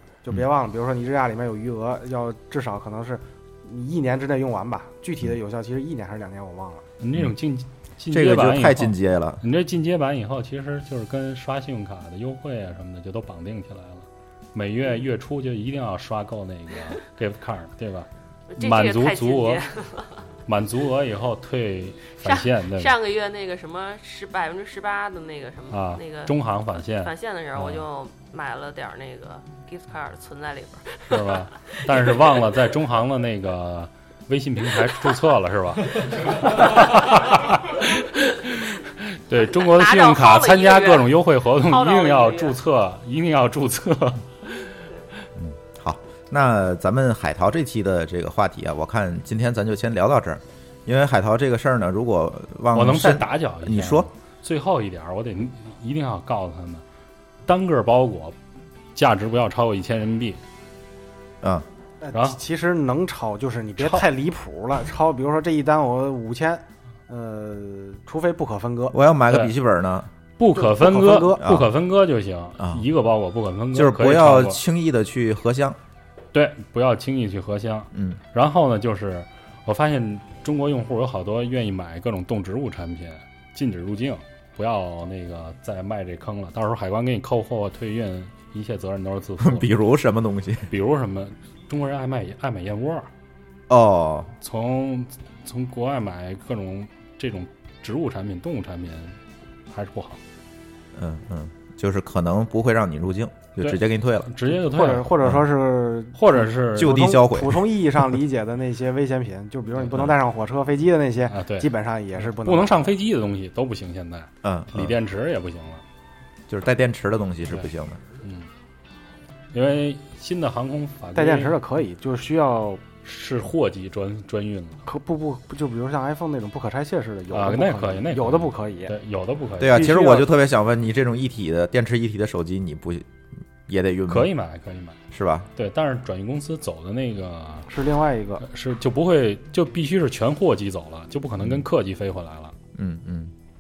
就别嗯忘了，比如说你日亚里面有余额，要至少可能是你一年之内用完吧，具嗯体的有效期是一年还是两年我忘了。你这种进进嗯这阶个版就以太后，进阶了，你这进阶版以后，其实就是跟刷信用卡的优惠啊什么的就都绑定起来了。每月嗯月初就一定要刷够那个 gift card，对吧？这满这足个太足额 进阶。满足额以后退返现，对吧？上个月那个什么十百分之十八的那个什么、啊那个中行返现返现的时候，啊我就买了点儿那个 gift card 存在里边儿。是吧？但是忘了在中行的那个微信平台注册了， 是吧？对中国的信用卡参加各种优惠活动，拿一着薅了一个月定要注册，一定要 注册。嗯好，那咱们海淘这期的这个话题啊，我看今天咱就先聊到这儿，因为海淘这个事儿呢，如果忘我能再深打搅一下？你说，最后一点儿，我得一定要告诉他们，单个包裹价值不要超过一千人民币。啊、但啊其呃其实能超，就是你别超太离谱 了，超，比如说这一单我五千，呃，除非不可分割。我要买个对笔记本呢，不可分不可割，分割不可分割就行，啊一个包裹不可分割，就是可以不要超过轻易的去合箱，对，不要轻易去合箱。嗯然后呢，就是我发现中国用户有好多愿意买各种动植物产品，禁止入境，不要那个再迈这坑了。到时候海关给你扣货、退运，一切责任都是自负 。比如什么东西？比如什么，中国人爱买爱买燕窝，哦，从从国外买各种这种植物产品、动物产品还是不好，嗯嗯，就是可能不会让你入境，就对直接给你退了。直接就退或者或者了，说是或者是就普地通销毁普通意义上理解的那些危险品，就比如说你不能带上火车、飞机的那些，啊，对，基本上也是不能不能上飞机的东西都不行，现在嗯，嗯锂电池也不行了，就是带电池的东西是不行的。嗯，因为新的航空法规带电池的可以，就是需要是货机专专运了，可不不就比如像 iPhone 那种不可拆卸式的，有啊的那不可可以那可以有的不可以。对，有的不可以，对啊，必其须实我要就特别想问你，这种一体的电池一体的手机，你不也得运吗？可以买，可以买，是吧？对，但是转运公司走的那个是另外一个，是就不会就必须是全货机走了，就不可能跟客机飞回来了。嗯嗯，